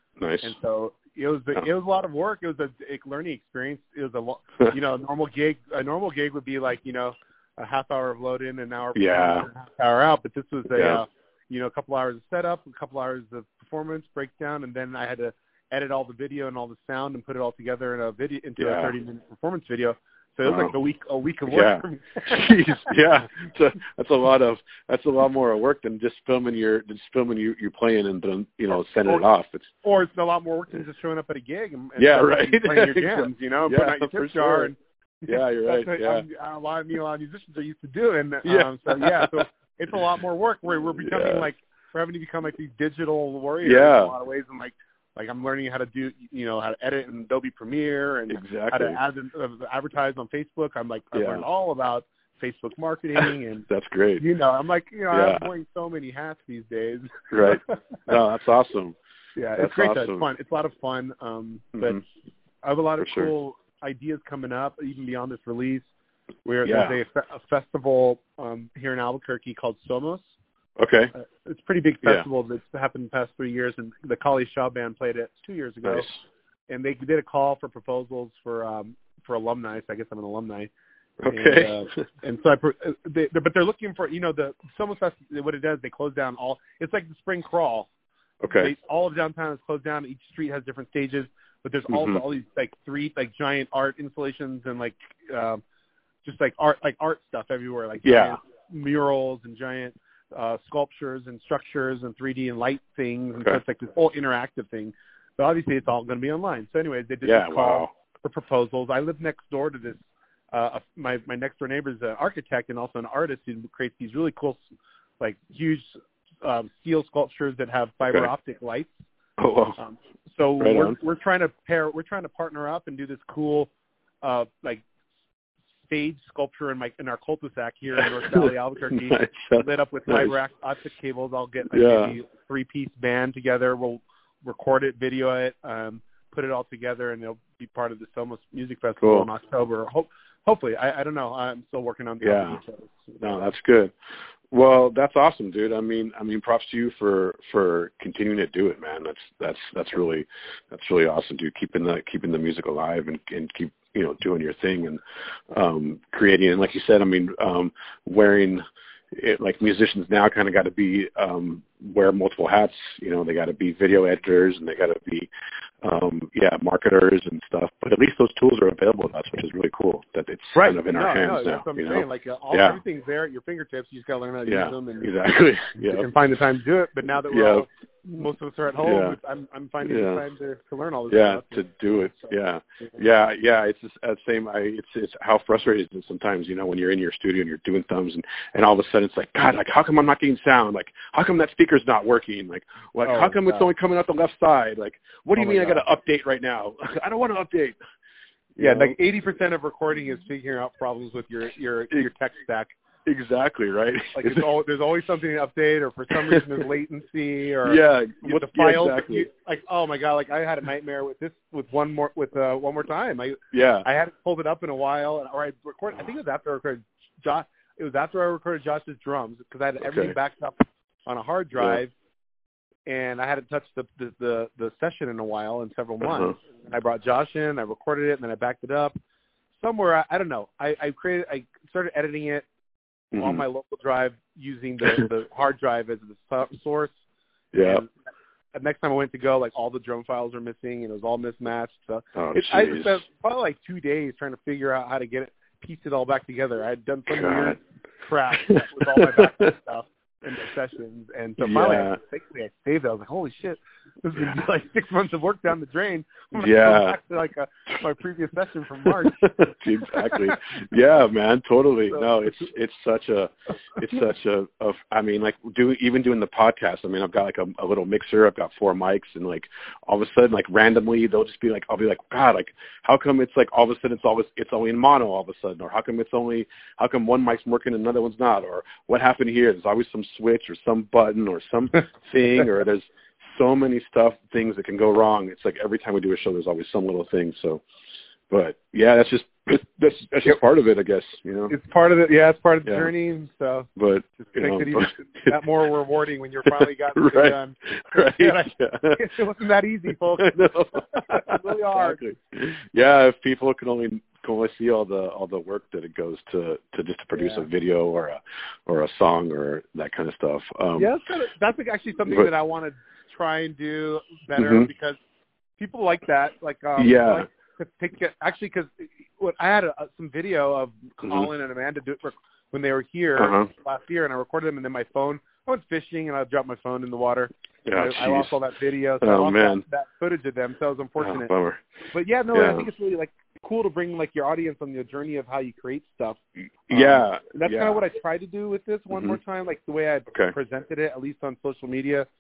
Nice. and so it was Yeah. it was a lot of work. It was a, a learning experience. It was a lo- you know a normal gig. A normal gig would be like you know a half hour of load in, an hour Yeah. performance, and a half hour out. But this was a Yeah. uh, you know a couple hours of setup, a couple hours of performance breakdown, and then I had to edit all the video and all the sound and put it all together in a video into Yeah. a thirty minute performance video. So it was Wow. like a week a week of work. Yeah. For me. Jeez, yeah, it's a, that's a lot of that's a lot more work than just filming your just filming you you playing and then you know sending Oh. it off. It's or it's a lot more work than just showing up at a gig and, and Yeah, showing up right. and playing your Exactly. jams, you know, and Yeah, putting out your for tip jar sure. and Yeah, you're that's right, what yeah. I'm- a lot of me, a lot of musicians are used to doing. Um, Yeah. So yeah, so it's a lot more work. We're we're becoming Yeah. like we're having to become like these digital warriors Yeah. in a lot of ways, and like like I'm learning how to do you know how to edit in Adobe Premiere and how exactly. to ad- uh, advertise on Facebook. I'm like I've Yeah. learned all about Facebook marketing and. That's great. You know, I'm like, you know, Yeah. I'm wearing so many hats these days. Right. No, that's awesome. yeah, That's it's great. though. awesome. It's fun. It's a lot of fun. Um, but Mhm. I have a lot of For sure. cool ideas coming up, even beyond this release. Where Yeah. there's a, fe- a festival um, here in Albuquerque called Somos. Okay. Uh, it's a pretty big Yeah. festival that's happened the past three years, and the Kali Shaw band played it two years ago. Nice. And they did a call for proposals for um, for alumni. So I guess I'm an alumni. Okay. And, And so I, pro- uh, they, they- but they're looking for you know the Somos Fest. What it does, they close down all. It's like the spring crawl. okay. They, all of downtown is closed down. Each street has different stages, but there's also Mhm. all these like three like giant art installations and like um, just like art like art stuff everywhere, like Yeah. giant murals and giant uh, sculptures and structures and 3D and light things. And so Okay. it's like this whole interactive thing. But obviously, it's all going to be online. So, anyways, they did yeah. this call Wow. for proposals. I live next door to this. Uh, my my next door neighbor is an architect and also an artist who creates these really cool, like huge um, steel sculptures that have fiber Okay. optic lights. Oh, wow. Um, so Right we're on. we're trying to pair we're trying to partner up and do this cool, uh, like stage sculpture in my in our cul-de-sac here in North Valley, Albuquerque, Nice. lit up with Nice. fiber opt- optic cables. I'll get like, Yeah. maybe a three-piece band together. We'll record it, video it, um, put it all together, and it'll be part of the Somos Music Festival Cool. in October. Hope hopefully, I, I don't know. I'm still working on. Yeah. No, that's good. Well, that's awesome, dude. I mean, I mean, props to you for for continuing to do it, man. That's that's that's really that's really awesome, dude. Keeping the keeping the music alive and and keep you know doing your thing and um creating and like you said, I mean, um wearing it, like musicians now kind of got to be um wear multiple hats. You know, they got to be video editors and they got to be um yeah marketers and stuff. But at least those tools are available to us, which is really cool. That it's Right. kind of in no, our no, hands now. That's what I'm you know. saying. Like uh, all Yeah. everything's there at your fingertips. You just gotta learn how to yeah, use them and exactly. if you Yeah, can find the time to do it. But now that we're Yeah. all, most of us are at home, Yeah. I'm I'm finding Yeah. the time to, to learn all this yeah, to stuff. do it. So, Yeah, yeah, yeah. It's just, uh, same. I it's it's how frustrating it is sometimes. You know, when you're in your studio and you're doing thumbs, and and all of a sudden it's like, God, like how come I'm not getting sound? Like how come that speaker's not working? Like like Oh, how come it's God. only coming out the left side? Like what do Oh you my mean I God. got to update right now? I don't want to update. You Yeah, know? like eighty percent of recording is figuring out problems with your your your tech stack. exactly right. Like it's all, there's always something to update, or for some reason there's latency, or yeah, you- what the files. yeah, exactly. you, like oh my god, like I had a nightmare with this with one more with uh, one more time. I yeah, I hadn't pulled it up in a while, and or I recorded. I think it was after I recorded Josh. It was after I recorded Josh's drums because I had everything Okay. backed up on a hard drive, and I hadn't touched the the the, the session in a while in several Uh-huh. months. And I brought Josh in, I recorded it, and then I backed it up. Somewhere I, I don't know. I, I created, I started editing it on Mhm. my local drive using the the hard drive as the so- source. Mm-hmm. yeah. And the next time I went to go, like all the drum files were missing, and it was all mismatched. So Oh, it, I jeez. just spent probably like two days trying to figure out how to get it, piece it all back together. I had done some weird crap with all my background stuff in the sessions, and so finally, Yeah. I, thankfully, I saved it. I was like, "Holy shit, this is gonna be Yeah. like six months of work down the drain." I'm gonna Yeah. go back to like a, my previous session from March. exactly. Yeah, man, totally. So- No, it's it's such a it's such a of I mean like do even doing the podcast. I mean, I've got like a, a little mixer, I've got four mics and like all of a sudden like randomly they'll just be like I'll be like god, like how come it's like all of a sudden it's always it's only in mono all of a sudden or how come it's only how come one mic's working and another one's not or what happened here? There's always some switch or some button or some thing or there's so many stuff things that can go wrong. It's like every time we do a show there's always some little thing. So but yeah, that's just that's that's just part of it, I guess. You know, it's part of it. Yeah, it's part of the Yeah. journey. and So but just you makes know, it even that more rewarding when you're finally gotten it Right. done. right? Yeah. Yeah. It wasn't that easy, folks. I know. really hard. Exactly. Yeah, if people can only can only see all the all the work that it goes to to just to produce Yeah. a video or a or a song or that kind of stuff. Um, yeah, that's, kind of, that's like actually something but- that I want to try and do better Mhm. because people like that, like um, Yeah. like to take it, actually because what I had a, some video of Colin and Amanda do, when they were here Mm-hmm. Uh-huh. last year, and I recorded them, and then my phone. I went fishing and I dropped my phone in the water. Yeah, and I, I Ah, jeez. lost all that video, so I Oh, lost man. That, that footage of them. So it was Oh, unfortunate. bummer. but yeah, no, yeah. I think it's really like cool to bring like your audience on the journey of how you create stuff. Um, yeah, That's yeah. kind of what I tried to do with this one Mhm. more time, like the way I Okay. presented it, at least on social media